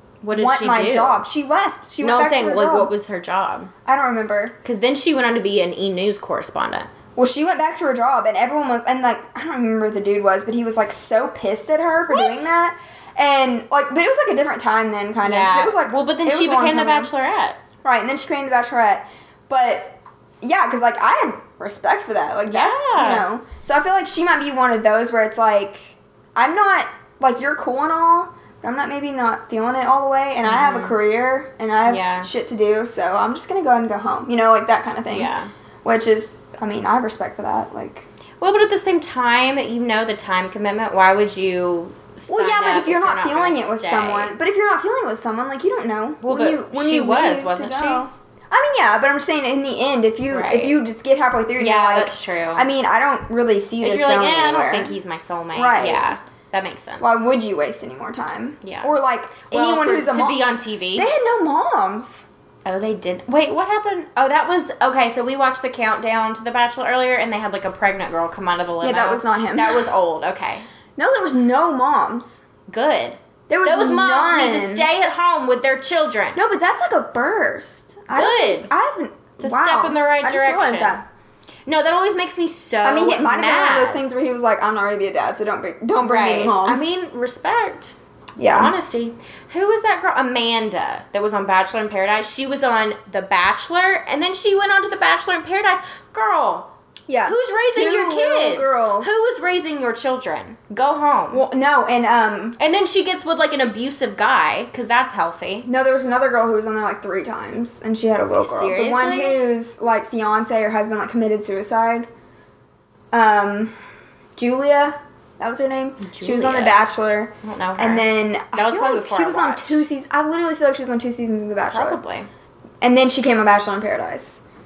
what did want she my do? job." She left. She No, I'm went back to saying her like job. what was her job? I don't remember. Because then she went on to be an E News correspondent. Well, she went back to her job, and everyone was, and like, I don't remember who the dude was, but he was like so pissed at her for What? doing that. And like, but it was like a different time then, kind of. 'cause It was like, well, but then it she was a long became the time ago. Bachelorette. Right, and then she became the Bachelorette. But yeah, because like I had respect for that. Like that's Yeah. you know. So I feel like she might be one of those where it's like, I'm not like you're cool and all, but I'm not maybe not feeling it all the way. And I have a career and I have Mm-hmm. Yeah. shit to do, so I'm just gonna go ahead and go home. You know, like that kind of thing. Yeah. Which is, I mean, I have respect for that. Like. Well, but at the same time, you know the time commitment. Why would you? Well, sign yeah, but up if you're not gonna feeling it with stay? someone, but if you're not feeling it with someone, like you don't know. Well, but she was, leave to wasn't she? go. I mean, yeah, but I'm saying in the end, if you Right. if you just get halfway through, and Yeah, you're like, that's true. I mean, I don't really see if this. you're like, going eh, I anywhere." don't think he's my soulmate. Right. Yeah, that makes sense. Why would you waste any more time? Yeah. Or like Well, anyone for- who's a to mom. be on TV? they had no moms. Oh, they did. Wait, what happened? Oh, that was okay. So we watched the countdown to The Bachelor earlier, and they had like a pregnant girl come out of the limo. that was not him. That was old. Okay, No, there was no moms. good. There was Those moms need to none. stay at home with their children. No, but that's like a burst. Good. I, Good. don't- I haven't. It's a wow. step in the right I just realized direction. that. No, that always makes me so. I mean, it might have been one of mad. those things where he was like, "I'm not ready to be a dad, so don't bring, don't bring Right. any moms." I mean, respect. yeah. Honesty. Who was that girl? Amanda, that was on Bachelor in Paradise. She was on The Bachelor, and then she went on to The Bachelor in Paradise. Girl, Yeah. Who's raising Two your little kids? girls. Who is raising your children? Go home. Well, no, and um, and then she gets with like an abusive guy because that's healthy. no, there was another girl who was on there like three times, and she had a little girl. The one Seriously? whose like fiance or husband like committed suicide. Um, Julia, that was her name. She was on The Julia. Oh Bachelor. I don't know her. And then I was feel probably like before she I was watched. on two seasons. I literally feel like she was on two seasons of The Bachelor. probably. And then she came on Bachelor in Paradise,